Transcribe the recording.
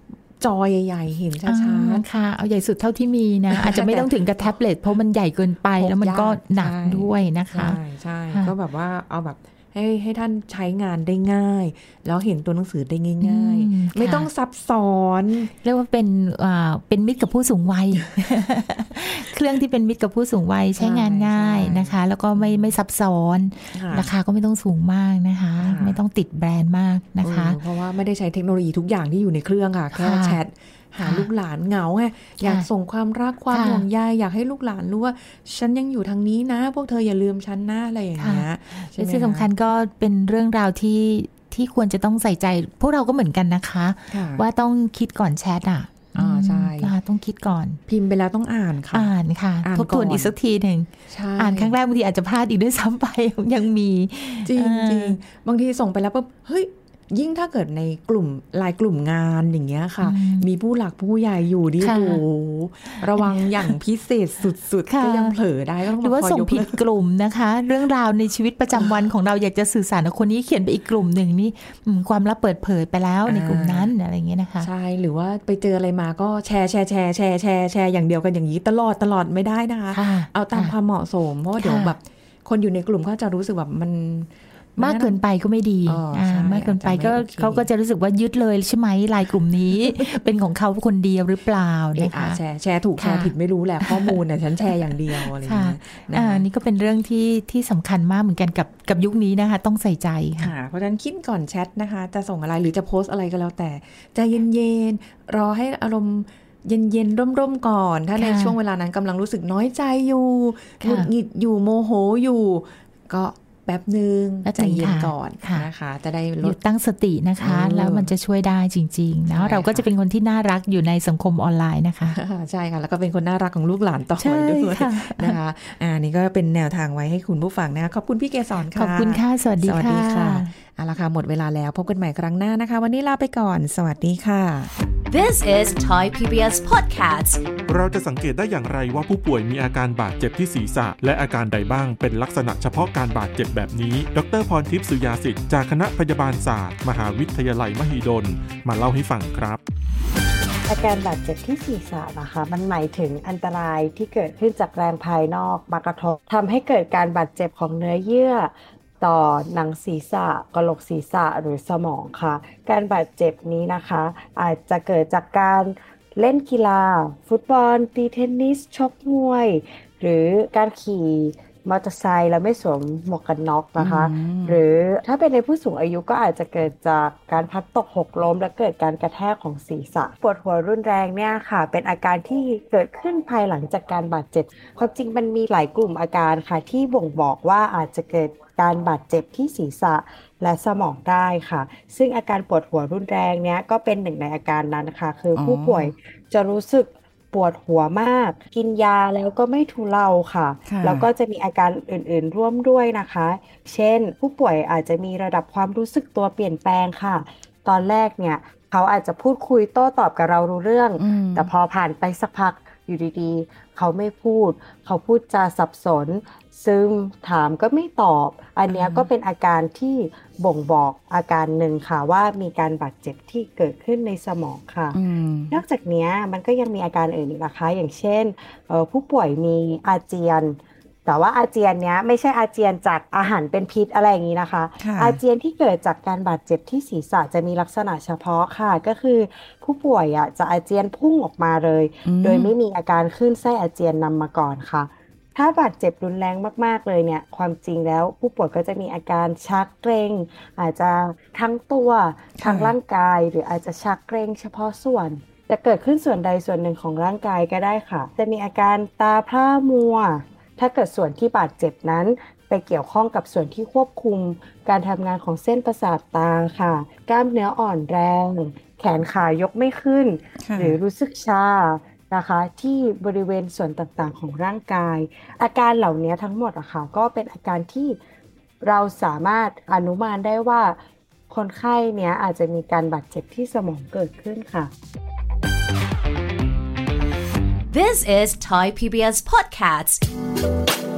จอใหญ่ ๆ เห็นช้า อ่ค่ะ เอาใหญ่สุดเท่าที่มีนะ อาจจะไม่ต้องถึงกับแท็บเล็ตเพราะมันใหญ่เกินไป พก แล้วมันก็ ยาก หนัก ใช่ ด้วยนะ ๆ คะ ใช่ใช่ ค่ะ ก็แบบว่าเอาแบบให้ให้ท่านใช้งานได้ง่าย แล้วเห็นตัวหนังสือได้ง่าย อื ๆ ไม่ ค่ะ ต้องซับซ้อน เรียกว่าเป็นอ่าเป็นมิตรกับผู้สูงวัย เครื่องที่เป็นมิตรกับผู้สูงวัยใช้งานง่าย ใช่ นะคะ แล้วก็ไม่ไม่ซับซ้อน ค่ะ ราคาก็ไม่ต้องสูงมากนะคะ ค่ะ ไม่ต้องติดแบรนด์มากนะคะ เออเพราะว่าไม่ได้ใช้เทคโนโลยีทุกอย่างที่อยู่ในเครื่องค่ะ แค่ ค่ะ แชทหา ค่ะ ลูกหลานเหงาไงอยาก ค่ะ ส่งความรักความ ค่ะ ห่วงใยอยากให้ลูกหลานรู้ว่า ฉันยังอยู่ทางนี้นะ พวกเธออย่าลืมฉันนะอะไรอย่างเงี้ย ค่ะ ใช่ และ ไหม ที่สำคัญ ะ ก็เป็นเรื่องราวที่ที่ควรจะต้องใส่ใจ พวกเราก็เหมือนกันนะคะ ค่ะ ว่าต้องคิดก่อนแชทอ่ะ อ่าใช่ อืมอ่าต้องคิดก่อน พิมพ์ไปแล้วต้องอ่านค่ะ อ่านค่ะ อ่าน ทบทวน ก่อน อีกสักทีหนึ่ง ใช่ อ่านครั้งแรกบางทีอาจจะพลาดอีกด้วยซ้ำไป ยังมี จริง เออ จริงบางทีส่งไปแล้วปุ๊บเฮ้ย ยิ่งถ้าเกิดในกลุ่มลายกลุ่มงานอย่างเงี้ยค่ะ อืม มีผู้หลักผู้ใหญ่อยู่ดิ ค่ะ โอ้โหระวังอย่างพิเศษสุดๆ ค่ะ ก็ยังเผลอได้ก็ต้อง หรือว่า คอย ส่ง ยก ผิด เลิก กลุ่มนะคะ เรื่องราวในชีวิตประจำวันของเราอยากจะสื่อสารกับคนนี้เขียนไปอีกกลุ่มหนึ่งนี่อืมความลับเปิดเผยไปแล้วในกลุ่มนั้นอะไรอย่างเงี้ยนะคะ ใช่หรือว่าไปเจออะไรมาก็แชร์แชร์แชร์แชร์แชร์แชร์อย่างเดียวกันอย่างนี้ตลอดตลอดไม่ได้นะคะ ค่ะ เอาตาม ค่ะ ความเหมาะสม เพราะว่าเดี๋ยว ค่ะ แบบคนอยู่ในกลุ่มก็จะรู้สึกแบบมัน มากเกินไปก็ไม่ดี อ๋ออ่ า ใช่ มากเกินไปก็ อาจจะไม่โอเค เขาก็จะรู้สึกว่ายึดเลยใช่ไหมลายกลุ่มนี้ เป็นของเขาคนเดียวหรือเปล่า เอะ นะ อะ คะ แชร์แชร์ถูกแชร์ ค่ะ ผิดไม่รู้แหละข้อมูลเนี่ยฉันแชร์อย่างเดียวอะไรอย่างเงี้ยนะ า คะ อันนี่ก็เป็นเรื่องที่ที่สำคัญมากเหมือนกันกับกับยุคนี้นะคะ ต้องใส่ใจค่ะ ค่ะเพราะฉะนั้นคิดก่อนแชทนะคะ จะส่งอะไรหรือจะโพสต์อะไรก็แล้วแต่ใจเย็นๆ รอให้อารมณ์เย็นๆ ร่มๆ ก่อน ถ้า ค่ะ ในช่วงเวลานั้นกำลังรู้สึกน้อยใจอยู่ห ค่ะ งุดหงิดอยู่โมโหอยู่ ก็แป๊บหนึ่ง แป๊บหนึ่ง ใจเย็นก่อน ค่ะ นะคะ จะได้ ห ล ยุ ด ดตั้งสตินะคะ เออ แล้วมันจะช่วยได้จริงๆ ใช่ นะเราก็ ค่ะ จะเป็นคนที่น่ารักอยู่ในสังคมออนไลน์นะคะ ใช่ค่ะ แล้วก็เป็นคนน่ารักของลูกหลานต่อ ใช่ ไปด้วย ค่ะ นะคะอ่านี่ก็เป็นแนวทางไว้ให้คุณผู้ฟังนะคะขอบคุณพี่เกศรค่ะ ขอบคุณค่ะ สวัสดี สวัสดี ค่ะ ค่ะเอาละค่ะหมดเวลาแล้วพบกันใหม่ครั้งหน้านะคะ วันนี้ลาไปก่อน สวัสดีค่ะ This is Thai PBS Podcast เราจะสังเกตได้อย่างไรว่าผู้ป่วยมีอาการบาดเจ็บที่ศีรษะ และอาการใดบ้างเป็นลักษณะเฉพาะการบาดเจ็บแบบนี้ ดรพรทิพย์สุยาสิทธิ์จากคณะพยาบาลศาสตร์ มหาวิทยาลัยมหิดล มาเล่าให้ฟังครับ อาการบาดเจ็บที่ศีรษะนะคะ มันหมายถึงอันตรายที่เกิดขึ้นจากแรงภายนอกมากระทบทำให้เกิดการบาดเจ็บของเนื้อเยื่อ ต่อหนังศีรษะกระโหลกศีรษะหรือสมองค่ะ การบาดเจ็บนี้นะคะ อาจจะเกิดจากการเล่นกีฬา ฟุตบอล ตีเทนนิส ชกมวย หรือการขี่มอเตอร์ไซค์แล้วไม่สวมหมวกกันน็อกนะคะ อืม หรือถ้าเป็นในผู้สูงอายุก็อาจจะเกิดจากการพลัดตกหกล้ม และเกิดการกระแทกของศีรษะ ปวดหัวรุนแรงเนี่ยค่ะ เป็นอาการที่เกิดขึ้นภายหลังจากการบาดเจ็บความจริงมันมีหลายกลุ่มอาการค่ะ ที่บ่งบอกว่าอาจจะเกิดการบาดเจ็บที่ศีรษะและสมองได้ค่ะ ซึ่งอาการปวดหัวรุนแรงเนี้ยก็เป็นหนึ่งในอาการนั้นค่ะ คืออ อ ผู้ป่วยจะรู้สึกปวดหัวมาก กินยาแล้วก็ไม่ทุเลาค่ะ ค่ะ แล้วก็จะมีอาการอื่นๆ ร่วมด้วยนะคะ เช่น ผู้ป่วยอาจจะมีระดับความรู้สึกตัวเปลี่ยนแปลงค่ะ ตอนแรกเนี่ย เขาอาจจะพูดคุยโต้ตอบกับเรารู้เรื่อง แต่พอผ่านไปสักพักอยู่ดีๆ เขาไม่พูด เขาพูดจาสับสน ซึมถามก็ไม่ตอบ อันเนี้ยก็เป็นอาการที่บ่งบอกอาการหนึ่งค่ะว่ามีการบาดเจ็บที่เกิดขึ้นในสมองค่ะ อืม นอกจากเนี้ยมันก็ยังมีอาการอื่นอีกนะคะ อย่างเช่นเอ่อผู้ป่วยมีอาเจียน แต่ว่าอาเจียนเนี้ยไม่ใช่อาเจียนจากอาหารเป็นพิษอะไรอย่างนี้นะคะ ค่ะ อาเจียนที่เกิดจากการบาดเจ็บที่ศีรษะจะมีลักษณะเฉพาะค่ะ ก็คือผู้ป่วยอ่ะจะอาเจียนพุ่งออกมาเลย โดยไม่มีอาการคลื่นไส้อาเจียนนำมาก่อนค่ะ ถ้าบาดเจ็บรุนแรงมาก ๆ เลยเนี่ย ความจริงแล้วผู้ป่วยก็จะมีอาการชักเกรง็ง อาจจะทั้งตัว ค่ะ ทั้งร่างกายหรืออาจจะชักเกรงเฉพาะส่วน จะเกิดขึ้นส่วนใดส่วนหนึ่งของร่างกายก็ได้ค่ะ จะมีอาการตาพร่ามัว ถ้าเกิดส่วนที่บาดเจ็บนั้น ไปเกี่ยวข้องกับส่วนที่ควบคุม การทำงานของเส้นประสาทตาค่ะ กล้ามเนื้ออ่อนแรง แขนขายกไม่ขึ้น ค่ะ หรือรู้สึกชานะคะที่บริเวณส่วนต่างๆ ของร่างกาย อาการเหล่านี้ทั้งหมดอะค่ะก็เป็นอาการที่เราสามารถอนุมานได้ว่า คนไข้เนี้ยอาจจะมีการบาดเจ็บที่สมองเกิดขึ้นค่ะ This is Thai PBS Podcast